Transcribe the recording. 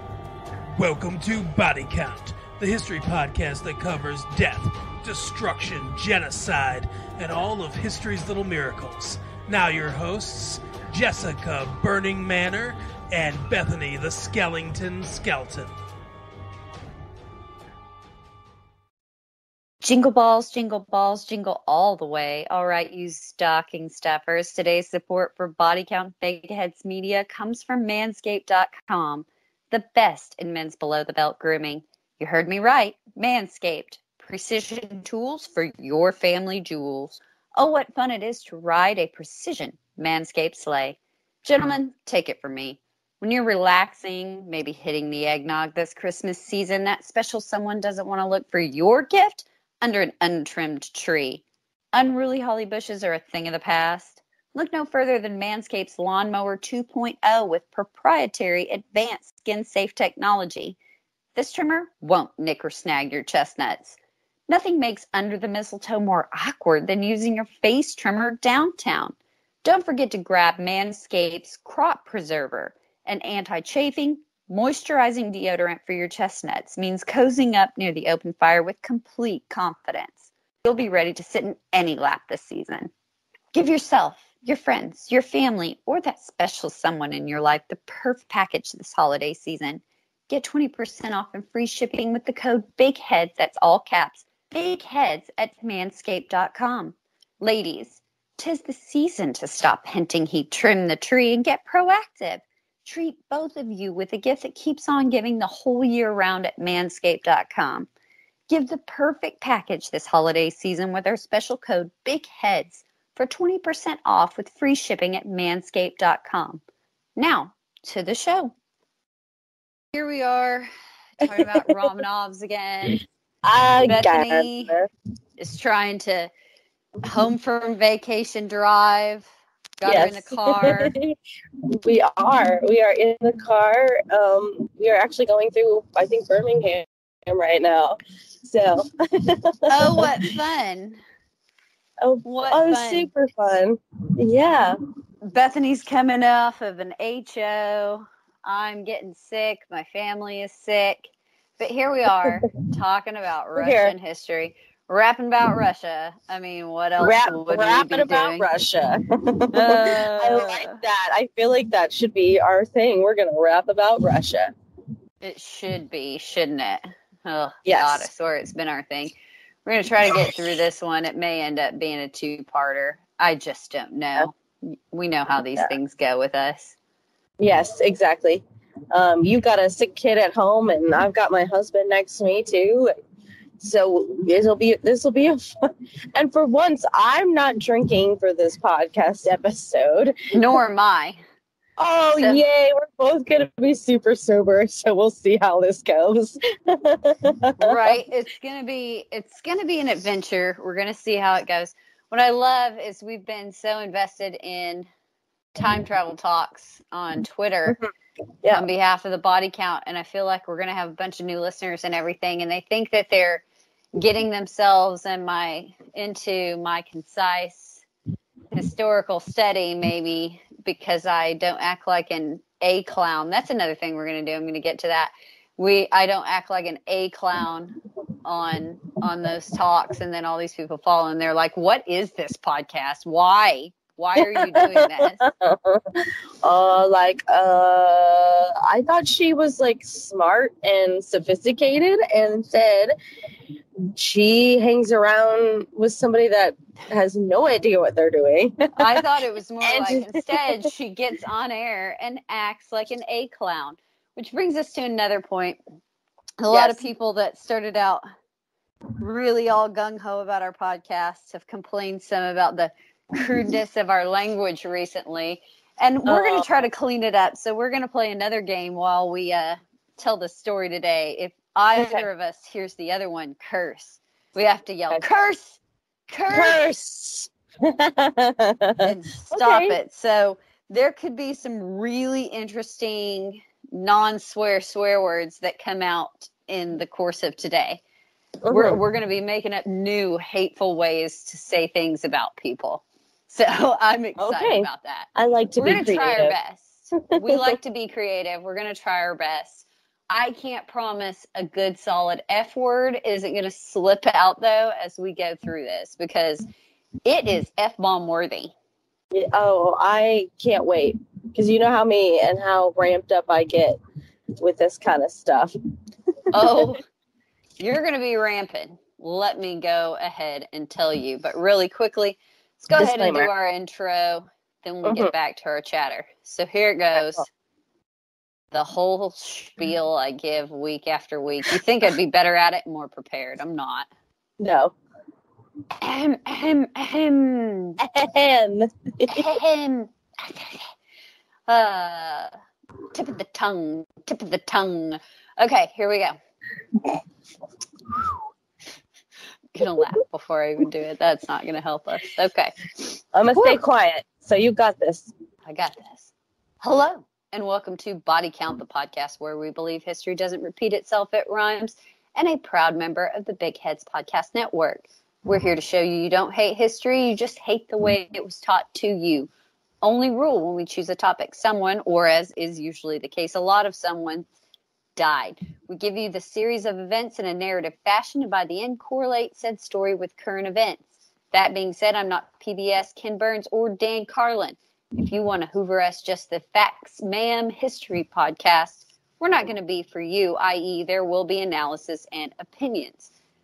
Welcome to Body Count, the history podcast that covers death, destruction, genocide, and all of history's little miracles. Now, your hosts, Jessica Burning Manor and Bethany the Skellington Skeleton. Jingle balls, jingle balls, jingle all the way. All right, you stocking stuffers. Today's support for Body Count Big Heads Media comes from manscaped.com, the best in men's below the belt grooming. You heard me right. Manscaped. Precision tools for your family jewels. Oh, what fun it is to ride a precision Manscaped sleigh. Gentlemen, take it from me. When you're relaxing, maybe hitting the eggnog this Christmas season, that special someone doesn't want to look for your gift under an untrimmed tree. Unruly holly bushes are a thing of the past. Look no further than Manscaped's Lawnmower 2.0 with proprietary advanced skin safe technology. This trimmer won't nick or snag your chestnuts. Nothing makes under the mistletoe more awkward than using your face trimmer downtown. Don't forget to grab Manscaped's Crop Preserver, an anti chafing, Moisturizing deodorant for your chestnuts means cozying up near the open fire with complete confidence. You'll be ready to sit in any lap this season. Give yourself, your friends, your family, or that special someone in your life the perfect package this holiday season. Get 20% off and free shipping with the code BIGHEADS, that's all caps, BIGHEADS at manscaped.com. Ladies, tis the season to stop hinting he'd trim the tree and get proactive treat both of you with a gift that keeps on giving the whole year round at manscaped.com. Give the perfect package this holiday season with our special code BIGHEADS for 20% off with free shipping at manscaped.com. Now, to the show. Here we are talking about Romanovs again. I Bethany is trying to home from vacation drive Got yes. her in the car. we are. We are in the car. Um, we are actually going through, I think, Birmingham right now. So. oh, what fun! Oh, what oh, fun. super fun. Yeah. Bethany's coming off of an HO. I'm getting sick. My family is sick. But here we are talking about Russian history rapping about Russia. I mean, what else Rap, would rapping we be about doing? Russia. uh, I like that. I feel like that should be our thing. We're gonna rap about Russia. It should be, shouldn't it? Oh yes. God, I swear it's been our thing. We're gonna try to get through this one. It may end up being a two-parter. I just don't know. We know how these yeah. things go with us. Yes, exactly. Um, you got a sick kid at home, and I've got my husband next to me too. So it'll be this will be a fun, and for once I'm not drinking for this podcast episode. Nor am I. Oh so. yay! We're both gonna be super sober, so we'll see how this goes. right? It's gonna be it's gonna be an adventure. We're gonna see how it goes. What I love is we've been so invested in time travel talks on Twitter. Mm-hmm yeah. on behalf of the body count and i feel like we're going to have a bunch of new listeners and everything and they think that they're getting themselves and my into my concise historical study maybe because I don't act like an A clown. That's another thing we're going to do. I'm going to get to that. We I don't act like an A clown on on those talks and then all these people follow and they're like, "What is this podcast? Why? Why are you doing this?" uh like uh I thought she was like smart and sophisticated and said she hangs around with somebody that has no idea what they're doing. I thought it was more and like instead she gets on air and acts like an A clown, which brings us to another point. A yes. lot of people that started out really all gung ho about our podcast have complained some about the crudeness of our language recently. And we're going to try to clean it up. So we're going to play another game while we uh, tell the story today. If either okay. of us hears the other one curse, we have to yell okay. curse, curse, curse, and stop okay. it. So there could be some really interesting non-swear swear words that come out in the course of today. We're Mhm. we're going to be making up new hateful ways to say things about people. So I'm excited Okay. about that. I like to We're be going to try our best. We like to be creative. We're going to try our best. I can't promise a good solid F word isn't going to slip out though as we go through this because it is F bomb worthy. Oh, I can't wait because you know how me and how ramped up I get with this kind of stuff. Oh, you're going to be rampant. Let me go ahead and tell you. But really quickly, let's go ahead and do our intro. Then we'll Mhm. get back to our chatter. So here it goes. The whole spiel I give week after week. You think I'd be better at it more prepared. I'm not. No. Ahem, ahem, ahem, Ahem. ahem. Uh, tip of the tongue, tip of the tongue. Okay, here we go. Gonna laugh before I even do it. That's not gonna help us. Okay, I'm gonna stay quiet. So you got this. I got this. Hello, and welcome to Body Count, the podcast where we believe history doesn't repeat itself, it rhymes, and a proud member of the Big Heads Podcast Network. We're here to show you you don't hate history, you just hate the way it was taught to you. Only rule when we choose a topic someone, or as is usually the case, a lot of someone died. We give you the series of events in a narrative fashion, and by the end, correlate said story with current events. That being said, I'm not PBS, Ken Burns, or Dan Carlin. If you want to Hoover us just the facts, ma'am, history podcast, we're not going to be for you, i.e., there will be analysis and opinions.